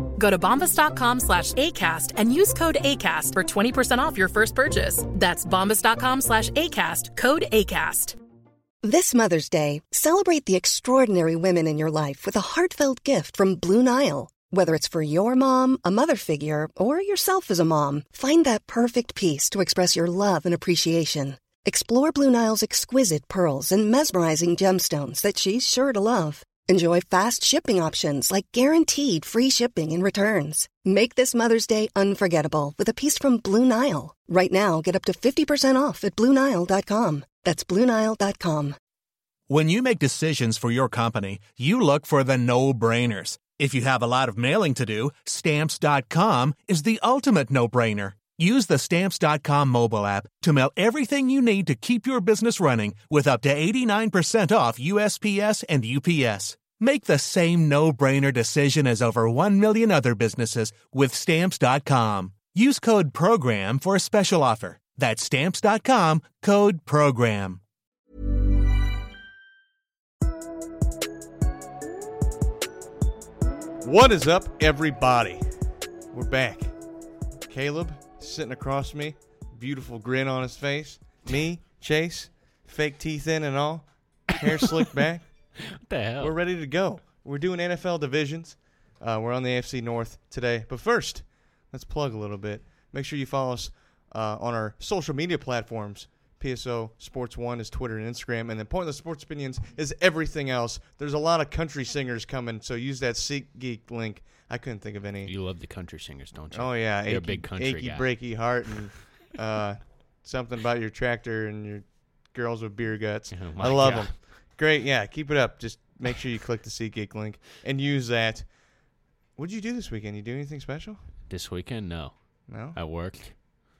Go to bombas.com slash ACAST and use code ACAST for 20% off your first purchase. That's bombas.com slash ACAST, code ACAST. This Mother's Day, celebrate the extraordinary women in your life with a heartfelt gift from Blue Nile. Whether it's for your mom, a mother figure, or yourself as a mom, find that perfect piece to express your love and appreciation. Explore Blue Nile's exquisite pearls and mesmerizing gemstones that she's sure to love. Enjoy fast shipping options like guaranteed free shipping and returns. Make this Mother's Day unforgettable with a piece from Blue Nile. Right now, get up to 50% off at BlueNile.com. That's BlueNile.com. When you make decisions for your company, you look for the no brainers. If you have a lot of mailing to do, stamps.com is the ultimate no brainer. Use the stamps.com mobile app to mail everything you need to keep your business running with up to 89% off USPS and UPS. Make the same no brainer decision as over 1 million other businesses with stamps.com. Use code PROGRAM for a special offer. That's stamps.com code PROGRAM. What is up, everybody? We're back. Caleb sitting across me, beautiful grin on his face. Me, Chase, fake teeth in and all, hair slicked back. What the hell? We're ready to go. We're doing NFL divisions. Uh, we're on the AFC North today. But first, let's plug a little bit. Make sure you follow us uh, on our social media platforms. PSO Sports One is Twitter and Instagram, and then Pointless Sports Opinions is everything else. There's a lot of country singers coming, so use that Seek Geek link. I couldn't think of any. you love the country singers, don't you? Oh yeah, you're a big country achy, guy. breaky heart, and uh, something about your tractor and your girls with beer guts. Oh, my I love God. them. Great, yeah, keep it up. Just make sure you click the SeatGeek link and use that. What'd you do this weekend? You do anything special? This weekend, no, No. I worked.